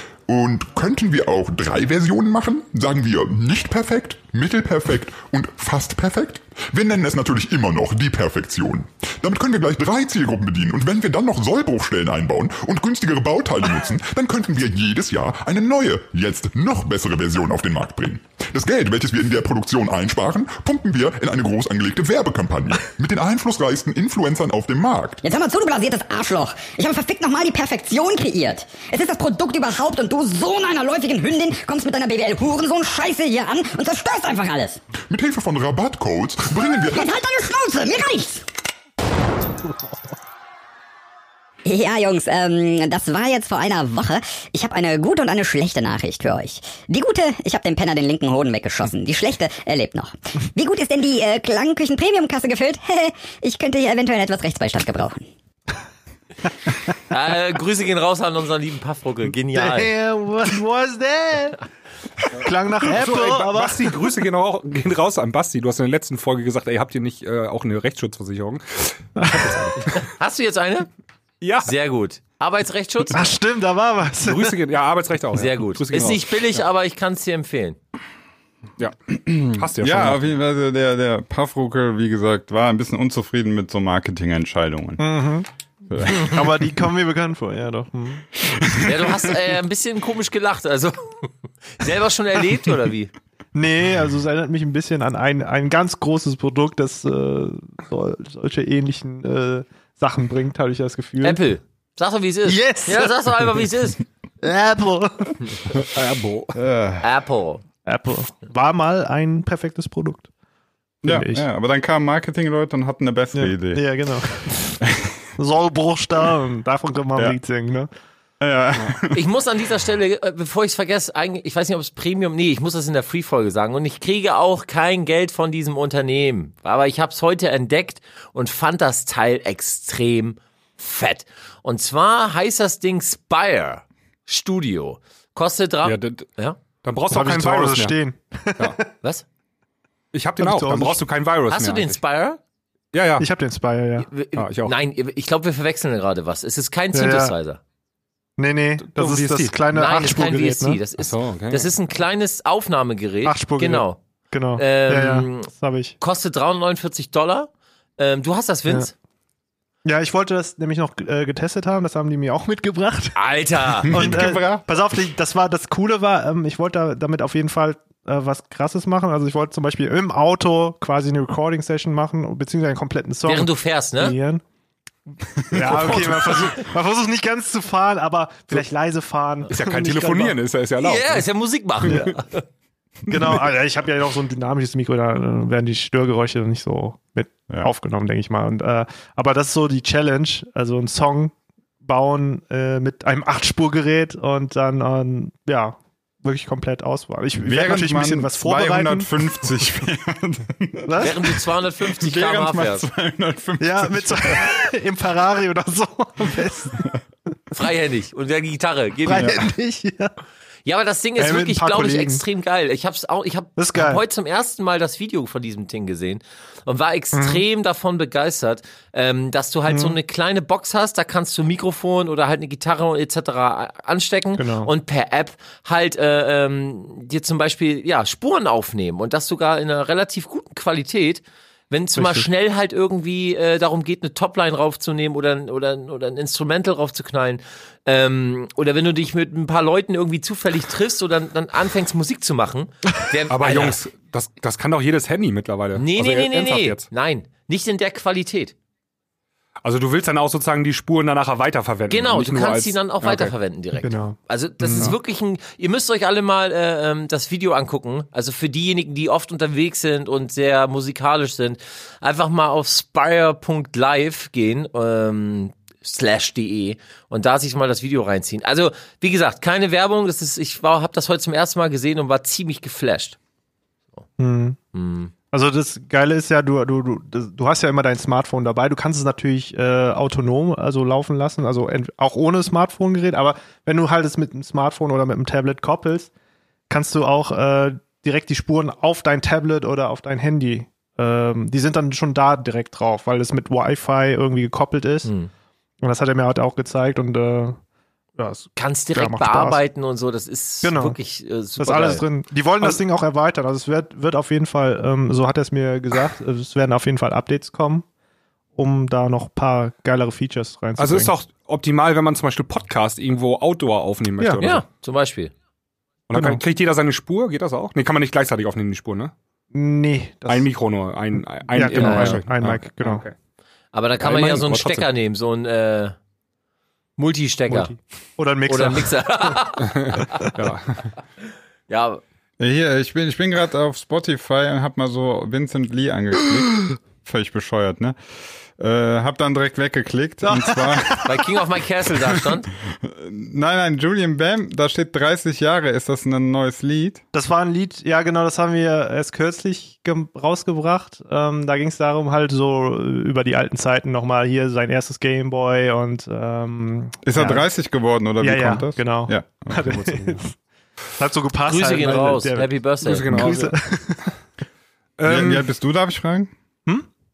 Und könnten wir auch drei Versionen machen? Sagen wir nicht perfekt, mittelperfekt und fast perfekt? Wir nennen es natürlich immer noch die Perfektion. Damit können wir gleich drei Zielgruppen bedienen und wenn wir dann noch Sollbruchstellen einbauen und günstigere Bauteile nutzen, dann könnten wir jedes Jahr eine neue, jetzt noch bessere Version auf den Markt bringen. Das Geld, welches wir in der Produktion einsparen, pumpen wir in eine groß angelegte Werbekampagne mit den einflussreichsten Influencern auf dem Markt. Jetzt hör mal zu, du blasiertes Arschloch. Ich habe verfickt nochmal die Perfektion kreiert. Es ist das Produkt überhaupt und du, Sohn einer läufigen Hündin, kommst mit deiner BWL-Hurensohn-Scheiße hier an und zerstörst einfach alles. Mit Hilfe von Rabattcodes bringen wir Jetzt halt deine Schnauze, mir reicht's! Ja, Jungs, ähm, das war jetzt vor einer Woche. Ich habe eine gute und eine schlechte Nachricht für euch. Die gute, ich habe dem Penner den linken Hoden weggeschossen. Die schlechte, er lebt noch. Wie gut ist denn die äh, Klangküchen-Premium-Kasse gefüllt? ich könnte hier eventuell etwas Rechtsbeistand gebrauchen. Äh, Grüße gehen raus an unseren lieben Puffruckel. Genial. Damn, what was that? Klang nach Apple, So, ey, Ba- aber... Basti, Grüße gehen, auch, gehen raus an Basti. Du hast in der letzten Folge gesagt, ey, habt ihr nicht äh, auch eine Rechtsschutzversicherung? Hast du jetzt eine? Ja. Sehr gut. Arbeitsrechtsschutz? Ach stimmt, da war was. Grüße gehen, ja, Arbeitsrecht auch. Sehr ja. gut. Grüße gehen Ist raus. nicht billig, aber ich kann es dir empfehlen. Ja. Hast du ja, Ja, schon. auf jeden Fall, Mhm. also der, der Puffruckel, wie gesagt, war ein bisschen unzufrieden mit so Marketingentscheidungen. Aber die kommen mir bekannt vor, ja doch. Hm. Ja, du hast äh, ein bisschen komisch gelacht. Also selber schon erlebt oder wie? Nee, also es erinnert mich ein bisschen an ein, ein ganz großes Produkt, das äh, sol- solche ähnlichen äh, Sachen bringt, habe ich das Gefühl. Apple. Sag doch, wie es ist. Yes. Ja, sag doch einfach, wie es ist. Apple. Abo. Apple. Apple. War mal ein perfektes Produkt. Ja, ich. ja, aber dann kamen Marketingleute und hatten eine bessere Idee. Ja, genau. Sollbruchstaben. Davon kann man Ja. ein Lied singen, ne? Ich muss an dieser Stelle, äh, bevor ich es vergesse, eigentlich, ich weiß nicht, ob es Premium, nee, ich muss das in der Free-Folge sagen. Und ich kriege auch kein Geld von diesem Unternehmen. Aber ich habe es heute entdeckt und fand das Teil extrem fett. Und zwar heißt das Ding Spire Studio. Kostet dra Ja, das- ja? dann brauchst du auch Hab ich kein zu Hause Virus mehr. stehen. Was? Ich hab den Hab ich auch. zu Hause Dann brauchst du kein Virus Hast mehr. du den eigentlich. Spire? Ja, ja. Ich habe den Spire, ja. Ja, ich auch. Nein, ich glaube, wir verwechseln gerade was. Es ist kein Ja, ja. Synthesizer. Nee, nee, das Doch, ist VST. das kleine Nein, das ist kein Achtspurgerät, VST. ne? Das, ist, Ach so, okay. das ist ein kleines Aufnahmegerät. Achtspurgerät. Genau. Genau. ja, Ähm, ja, das habe ich. Kostet 349 Dollar. Ähm, du hast das, Vince? Ja, ich wollte das nämlich noch äh, getestet haben, das haben die mir auch mitgebracht. Alter! Und, äh, pass auf, die- das war das Coole war, ähm, ich wollte da- damit auf jeden Fall äh, was Krasses machen. Also ich wollte zum Beispiel im Auto quasi eine Recording-Session machen, beziehungsweise einen kompletten Song. Während du fährst, ne? spielen. Ja, okay, man versucht, man versucht nicht ganz zu fahren, aber vielleicht leise fahren. ist ja kein Telefonieren, ist ja, ist ja Ja, erlaubt. ist ja Musik machen. Genau, also ich habe ja noch so ein dynamisches Mikro, da äh, werden die Störgeräusche nicht so mit aufgenommen, denke ich mal. Und, äh, aber das ist so die Challenge, also einen Song bauen äh, mit einem Achtspurgerät und dann, ähm, ja, wirklich komplett ausbauen. Ich werde natürlich ein bisschen was vorbereiten. 250 Was? Während du 250 km/h während man fährst. 250 Ja, mit so, im Ferrari oder so am besten. Freihändig. Und der Gitarre. Geht Ja. nicht. ja. Ja, aber das Ding ist Ey, mit wirklich, ein paar glaube ich, Kollegen. extrem geil. Ich hab's auch, ich habe Das ist geil. Mhm. hab heute zum ersten Mal das Video von diesem Ding gesehen und war extrem davon begeistert, ähm, dass du halt so eine kleine Box hast, da kannst du Mikrofon oder halt eine Gitarre etc. anstecken Genau. und per App halt äh, ähm, dir zum Beispiel ja Spuren aufnehmen und das sogar in einer relativ guten Qualität. Wenn es mal schnell halt irgendwie äh, darum geht, eine Topline raufzunehmen oder, oder, oder ein Instrumental raufzuknallen, ähm, oder wenn du dich mit ein paar Leuten irgendwie zufällig triffst oder dann, dann anfängst Musik zu machen. Der, Aber Alter. Jungs, das, das kann doch jedes Handy mittlerweile. Nee, also, nee, nee, nee, ernsthaft nee. Jetzt. Nein, nicht in der Qualität. Also du willst dann auch sozusagen die Spuren dann nachher weiterverwenden. Genau, nicht du nur kannst als- die dann auch Ja, okay. weiterverwenden direkt. Ah, Genau. Also das ist wirklich ein, ihr müsst euch alle mal äh, ähm, das Video angucken. Also für diejenigen, die oft unterwegs sind und sehr musikalisch sind, einfach mal auf spire.live gehen, ähm, slash de und da sich mal das Video reinziehen. Also wie gesagt, keine Werbung, das ist, ich war, habe das heute zum ersten Mal gesehen und war ziemlich geflasht. Also das Geile ist ja, du, du, du, das, du hast ja immer dein Smartphone dabei. Du kannst es natürlich äh, autonom also laufen lassen, also ent- auch ohne Smartphone-Gerät. Aber wenn du halt es mit einem Smartphone oder mit einem Tablet koppelst, kannst du auch äh, direkt die Spuren auf dein Tablet oder auf dein Handy. Ähm, die sind dann schon da direkt drauf, weil es mit Wi-Fi irgendwie gekoppelt ist. Und das hat er mir halt auch gezeigt. Und äh, ja, es Kannst Ja, direkt macht Spaß. bearbeiten und so, das ist Genau. wirklich äh, super Das ist alles geil. drin. Die wollen das Ding auch erweitern. Also es wird, wird auf jeden Fall, ähm, so hat er es mir gesagt, äh, es werden auf jeden Fall Updates kommen, um da noch ein paar geilere Features reinzubringen. Also ist doch optimal, wenn man zum Beispiel Podcast irgendwo Outdoor aufnehmen möchte. Ja. oder So. Ja, zum Beispiel. Und dann kann, Genau. kriegt jeder seine Spur, geht das auch? Nee, kann man nicht gleichzeitig aufnehmen, die Spur, ne? Nee, das Ein Mikro nur, ein, ein, Ja, genau, ja, ein, ein Mic, genau. okay. Aber da kann Ja, man ich ja mein, so einen aber trotzdem. Stecker nehmen, so einen äh, Multistecker Multi. Oder ein Mixer. oder einen Mixer. Ja. ja, Ja, Hier, ich bin, ich bin gerade auf Spotify und hab mal so Vincent Lee angeklickt. Völlig bescheuert, ne? Äh, hab dann direkt weggeklickt. Und zwar, bei King of My Castle da stand. nein, nein, Julian Bam, da steht 30 Jahre, ist das ein neues Lied? Das war ein Lied, ja genau, das haben wir erst kürzlich gem- rausgebracht. Ähm, da ging es darum, halt so äh, über die alten Zeiten nochmal hier sein erstes Gameboy und ähm, Ist ja, er 30 geworden oder Ja, wie ja, kommt das? genau. Ja. Hat so gepasst. Grüße halt, gehen ne? raus. Der- Happy Birthday. Grüße gehen raus. Grüße. wie, wie alt Ähm, bist du, darf ich fragen? Hm?